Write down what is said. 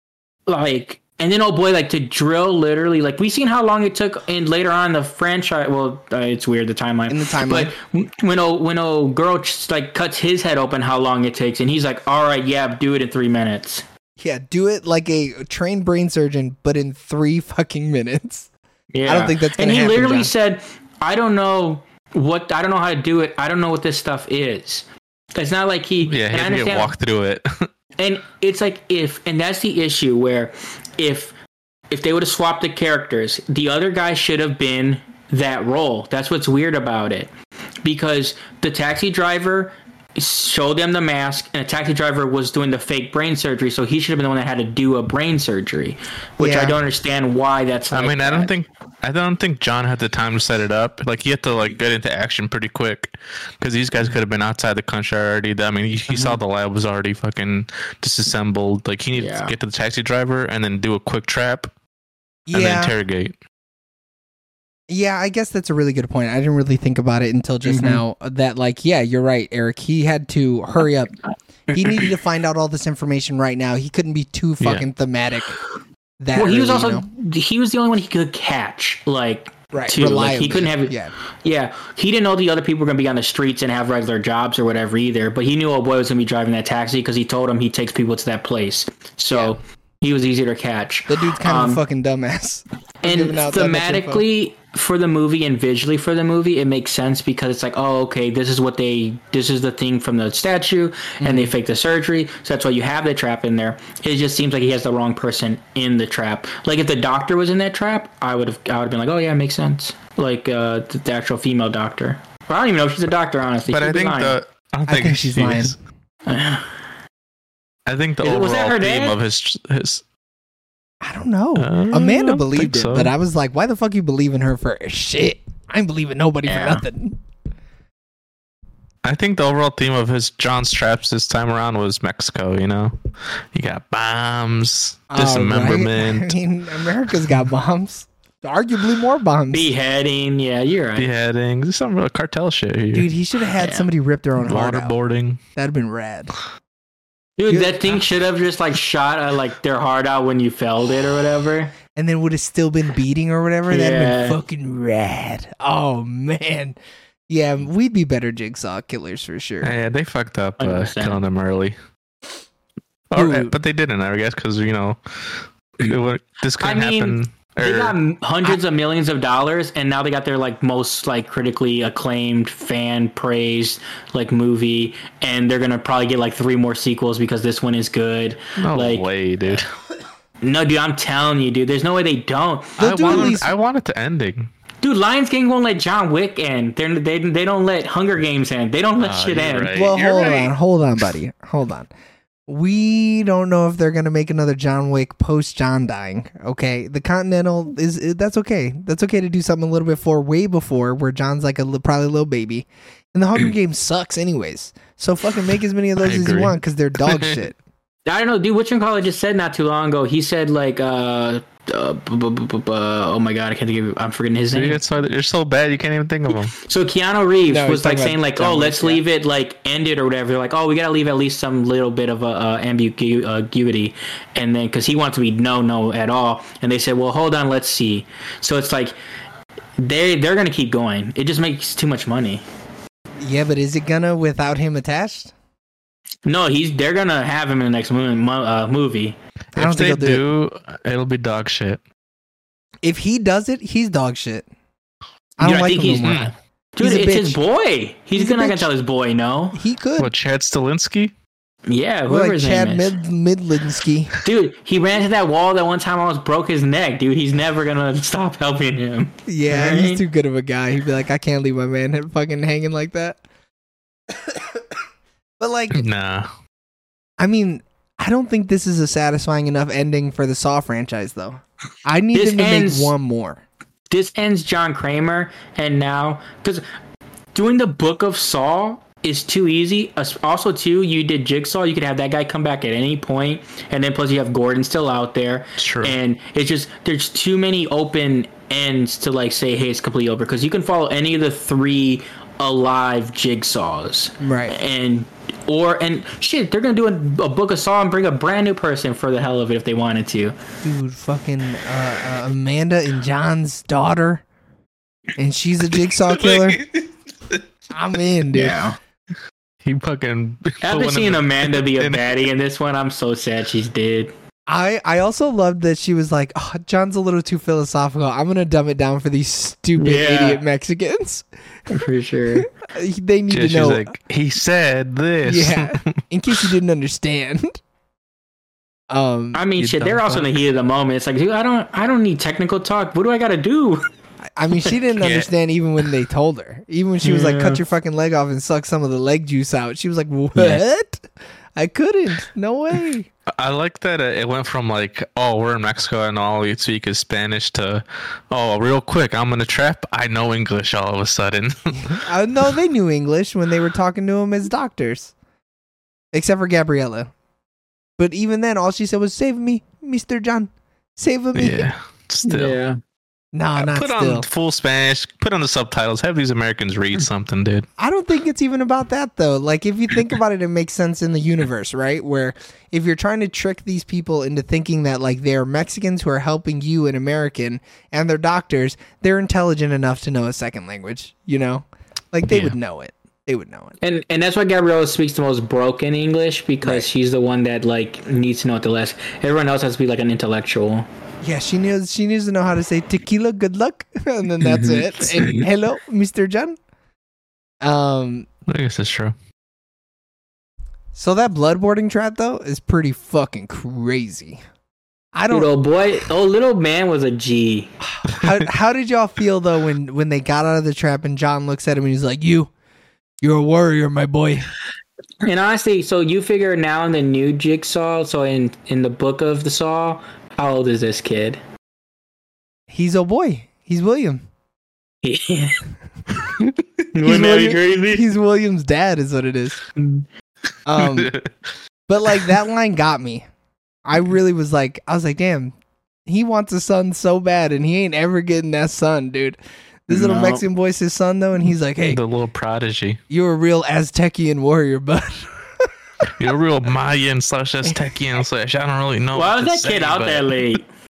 like, and then oh boy, like to drill literally. Like we seen how long it took, and later on in the franchise. Well, uh, it's weird the timeline. In the timeline. But w- when oh when oh girl just, like cuts his head open, how long it takes, and he's like, all right, yeah, do it in three minutes. Yeah, do it like a trained brain surgeon, but in three fucking minutes. Yeah. don't think that's And gonna he happen, literally John. said, "I don't know what. I don't know how to do it. I don't know what this stuff is." It's not like he. yeah, and he had to I get understand- walked through it. and it's like if, and that's the issue where, if, if they would have swapped the characters, the other guy should have been that role. That's what's weird about it, because the taxi driver showed them the mask, and the taxi driver was doing the fake brain surgery, so he should have been the one that had to do a brain surgery, which I Yeah. don't understand why that's. I like mean, I that. don't think I don't think John had the time to set it up. Like he had to like get into action pretty quick because these guys could have been outside the country already. I mean, he, he saw Mm-hmm. the lab was already fucking disassembled. Like he needed Yeah. to get to the taxi driver and then do a quick trap and then Yeah. interrogate. Yeah, I guess that's a really good point. I didn't really think about it until just Mhm. now that like, yeah, you're right, Eric. He had to hurry up. He needed to find out all this information right now. He couldn't be too Yeah. fucking thematic. That well, he was early, also you know? he was the only one he could catch. Like, right. too, like, he reliably. couldn't have- Yeah. yeah, he didn't know the other people were gonna be on the streets and have regular jobs or whatever either. But he knew old boy was gonna be driving that taxi because he told him he takes people to that place. So he was easier to catch. That dude's kind of Um, a fucking dumbass. and giving out that much info. thematically for the movie and visually for the movie, it makes sense because it's like, oh, okay, this is what they, this is the thing from the statue, and Mm-hmm. they fake the surgery, so that's why you have the trap in there. It just seems like he has the wrong person in the trap. Like if the doctor was in that trap, I would have, I would have been like, oh yeah, it makes sense. Like uh, the, the actual female doctor. But I don't even know if she's a doctor, honestly. But She'd I be think lying. the I don't I think, think she's she lying. is. I think the Is- overall was that her theme dad? of his his I don't know. Uh, I Amanda don't believed think it, so. but I was like, why the fuck you believe in her for shit? I ain't believing nobody Yeah. for nothing. I think the overall theme of his John's traps this time around was Mexico. You know, you got bombs, Oh, dismemberment. Alright. I mean, America's got bombs. Arguably more bombs. beheading. Yeah, you're right. beheadings. This is some real cartel shit here. Dude, he should have had Yeah. somebody rip their own heart out. Waterboarding. That'd been rad. Dude, Dude, that thing should have just like shot uh, like their heart out when you felled it or whatever. And then would have still been beating or whatever. That'd Yeah. been fucking rad. Oh man. Yeah, we'd be better jigsaw killers for sure. Yeah, they fucked up uh, 100%. killing them early. Or, uh, Dude. but they didn't, I guess, because you know it would, this could I mean, happen. They or- got m- hundreds of millions of dollars, and now they got their like most like critically acclaimed, fan praised like movie, and they're gonna probably get like three more sequels because this one is good. no like, way, dude. No, dude, I'm telling you, dude. There's no way they don't. They'll I do at wanted, least- I wanted the ending. Dude, Lions Gang won't let John Wick end. They're, they they don't let Hunger Games end. They don't let shit you're end. right. Well, You're hold right. on, hold on, buddy, hold on. We don't know if they're gonna make another John Wick post John dying. Okay, the Continental is it- that's okay. That's okay to do something a little bit for way before where John's like a li- probably a little baby, and the Hunger Games sucks anyways. So fucking make as many of those as you agree. want because they're dog shit. I don't know, dude. Which one caller just said not too long ago? He said like, uh, uh bu- bu- bu- bu- bu- oh my god, I can't think of. I'm forgetting his Dude, name. That's why they're so bad. You can't even think of them. So Keanu Reeves No, he's was talking like about saying like, John oh, Wick, let's yeah. leave it like ended or whatever. They're like, oh, we gotta leave at least some little bit of a uh, ambigu- uh, ambiguity, and then because he wants to be no, no at all, and they said, well, hold on, let's see. So it's like they they're gonna keep going. It just makes too much money. yeah, but is it gonna without him attached? No, he's they're gonna have him in the next mo- mo- uh, movie. I don't if think they they'll do do, it'll be dog shit. If he does it, he's dog shit. I Dude, don't I like think him he's- no more. mm. Dude, He's a it's his bitch. boy. He's, He's a gonna gonna bitch. tell his boy no. He could. What, Chad Stalinsky? Yeah, whoever like his Chad name Mid- is. Midlinsky. Dude, he ran to that wall that one time almost broke his neck, dude. He's never gonna stop helping him. Yeah, he's Right? too good of a guy. He'd be like, I can't leave my man fucking hanging like that. but like, Nah. I mean, I don't think this is a satisfying enough ending for the Saw franchise, though. I need This them to ends- make one more. This ends John Kramer, and now because doing the Book of Saw is too easy. As- Also, too, you did Jigsaw. You could have that guy come back at any point, and then plus you have Gordon still out there. True. And it's just there's too many open ends to like say, hey, it's completely over because you can follow any of the three alive Jigsaws. Right. and or and shit they're gonna do a, a book of saw and bring a brand new person for the hell of it if they wanted to Dude, fucking uh, uh, Amanda and John's daughter. And she's a jigsaw killer. I'm in, dude. He fucking. put one after of seeing the- amanda be a in- baddie in this one i'm so sad she's dead I, I also loved that she was like, oh, John's a little too philosophical. I'm going to dumb it down for these stupid Yeah. idiot Mexicans. for sure They need Yeah, to she's know. like, he said this. Yeah. In case you didn't understand. Um i mean You shit they're dumb also in the heat of the moment it's like dude i don't i don't need technical talk what do i gotta do I mean she didn't Yeah. understand even when they told her. Even when she was like Yeah. cut your fucking leg off and suck some of the leg juice out. She was like, "What? I couldn't. No way." I like that uh, it went from like, oh, we're in Mexico and all you speak is Spanish to, oh, real quick, I'm in a trap. I know English all of a sudden. uh, no, they knew English when they were talking to him as doctors. Except for Gabriella. But even then all she said was, "Save me, Mr. John. Save me." yeah. Still. No, not put still. Hmm. on full Spanish. Put on the subtitles. Have these Americans read something, dude. I don't think it's even about that though. Like if you think about it, it makes sense in the universe, right? Where if you're trying to trick these people into thinking that like they're Mexicans who are helping you, an American, and they're doctors, they're intelligent enough to know a second language. You know, like they Yeah. would know it. They would know it. and and that's why gabriella speaks the most broken english because she's the one that like needs to know it the less everyone else has to be like an intellectual Yeah, she knows. She needs to know how to say tequila. Good luck, and then that's it. And hello, Mister John. Um. I guess that's true. So that bloodboarding trap though is pretty fucking crazy. I don't. Dude, oh boy, oh little man was a G. how, how did y'all feel though when when they got out of the trap and John looks at him and he's like, "You, you're a warrior, my boy." And honestly, so you figure now in the new Jigsaw, so in in the book of the Saw, how old is this kid? He's a boy. He's William. Wouldn't He's that be William- crazy? He's William's dad, is what it is. Um, but like that line got me. I really was like, I was like, damn, he wants a son so bad, and he ain't ever getting that son, dude. This little No. Mexican boy's his son though, and he's like, "Hey, the little prodigy. you're a real Aztecian warrior, bud." You're a real Mayan slash Aztecian slash. I don't really know. Why was what to that kid say, out Oh, but- there late?